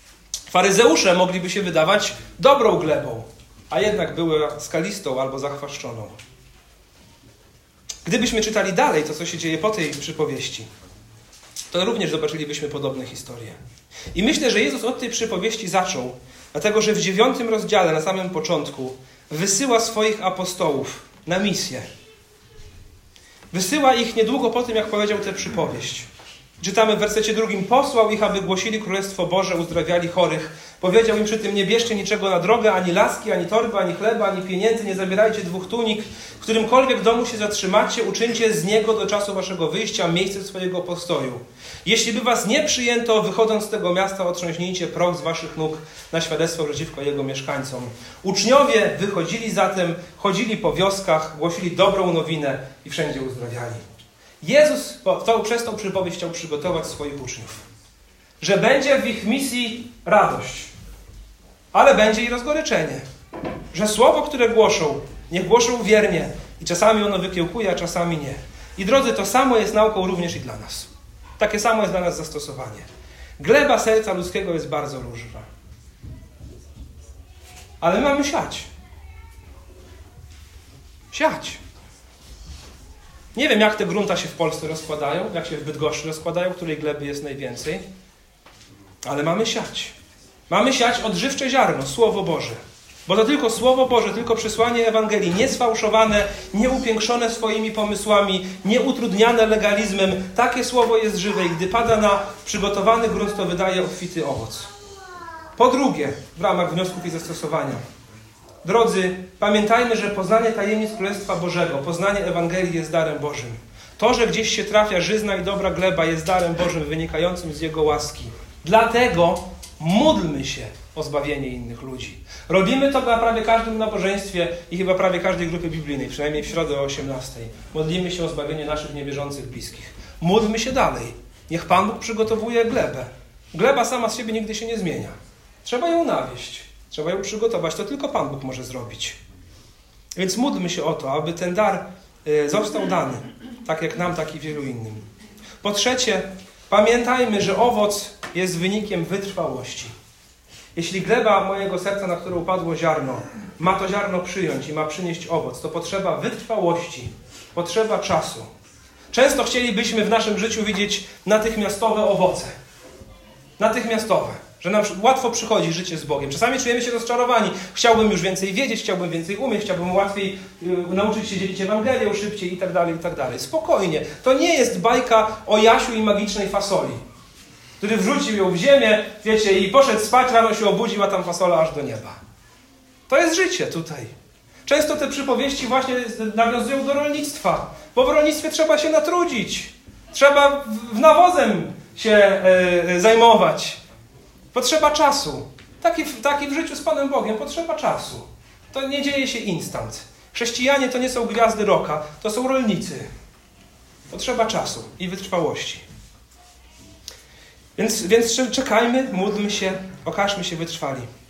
Faryzeusze mogliby się wydawać dobrą glebą, a jednak były skalistą albo zachwaszczoną. Gdybyśmy czytali dalej to, co się dzieje po tej przypowieści, to również zobaczylibyśmy podobne historie. I myślę, że Jezus od tej przypowieści zaczął, dlatego że w dziewiątym rozdziale, na samym początku, wysyła swoich apostołów na misję. Wysyła ich niedługo po tym, jak powiedział tę przypowieść. Czytamy w wersecie drugim: Posłał ich, aby głosili Królestwo Boże, uzdrawiali chorych. Powiedział im przy tym: Nie bierzcie niczego na drogę, ani laski, ani torby, ani chleba, ani pieniędzy, nie zabierajcie dwóch tunik. W którymkolwiek domu się zatrzymacie, uczyńcie z niego do czasu waszego wyjścia miejsce swojego postoju. Jeśli by was nie przyjęto, wychodząc z tego miasta, otrząśnijcie proch z waszych nóg na świadectwo przeciwko jego mieszkańcom. Uczniowie wychodzili zatem, chodzili po wioskach, głosili dobrą nowinę i wszędzie uzdrawiali. Jezus to, przez tą przypowieść chciał przygotować swoich uczniów. Że będzie w ich misji radość, ale będzie i rozgoryczenie. Że słowo, które głoszą, niech głoszą wiernie i czasami ono wykiełkuje, a czasami nie. I drodzy, to samo jest nauką również i dla nas. Takie samo jest dla nas zastosowanie. Gleba serca ludzkiego jest bardzo różna. Ale my mamy siać. Siać. Nie wiem, jak te grunta się w Polsce rozkładają, jak się w Bydgoszczy rozkładają, której gleby jest najwięcej, ale mamy siać. Mamy siać odżywcze ziarno, Słowo Boże. Bo to tylko Słowo Boże, tylko przesłanie Ewangelii, niesfałszowane, nieupiększone swoimi pomysłami, nieutrudniane legalizmem. Takie Słowo jest żywe i gdy pada na przygotowany grunt, to wydaje obfity owoc. Po drugie, w ramach wniosków i zastosowania. Drodzy, pamiętajmy, że poznanie tajemnic Królestwa Bożego, poznanie Ewangelii jest darem Bożym. To, że gdzieś się trafia żyzna i dobra gleba, jest darem Bożym wynikającym z Jego łaski. Dlatego módlmy się o zbawienie innych ludzi. Robimy to na prawie każdym nabożeństwie i chyba prawie każdej grupy biblijnej, przynajmniej w środę o 18. Modlimy się o zbawienie naszych niewierzących bliskich. Módlmy się dalej. Niech Pan Bóg przygotowuje glebę. Gleba sama z siebie nigdy się nie zmienia. Trzeba ją nawieść. Trzeba ją przygotować. To tylko Pan Bóg może zrobić. Więc módlmy się o to, aby ten dar y, został dany. Tak jak nam, tak i wielu innym. Po trzecie, pamiętajmy, że owoc jest wynikiem wytrwałości. Jeśli gleba mojego serca, na które upadło ziarno, ma to ziarno przyjąć i ma przynieść owoc, to potrzeba wytrwałości, potrzeba czasu. Często chcielibyśmy w naszym życiu widzieć natychmiastowe owoce. Natychmiastowe. Że nam łatwo przychodzi życie z Bogiem. Czasami czujemy się rozczarowani. Chciałbym już więcej wiedzieć, chciałbym więcej umieć, chciałbym łatwiej y, nauczyć się dzielić Ewangelią szybciej i tak dalej, i tak dalej. Spokojnie. To nie jest bajka o Jasiu i magicznej fasoli który wrzucił ją w ziemię, wiecie, i poszedł spać, rano się obudził, a tam fasola aż do nieba. To jest życie tutaj. Często te przypowieści właśnie nawiązują do rolnictwa, bo w rolnictwie trzeba się natrudzić. Trzeba w nawozem się e, zajmować. Potrzeba czasu. Taki, taki w życiu z Panem Bogiem potrzeba czasu. To nie dzieje się instant. Chrześcijanie to nie są gwiazdy roka, to są rolnicy. Potrzeba czasu i wytrwałości. Więc, więc czekajmy, módlmy się, okażmy się wytrwali.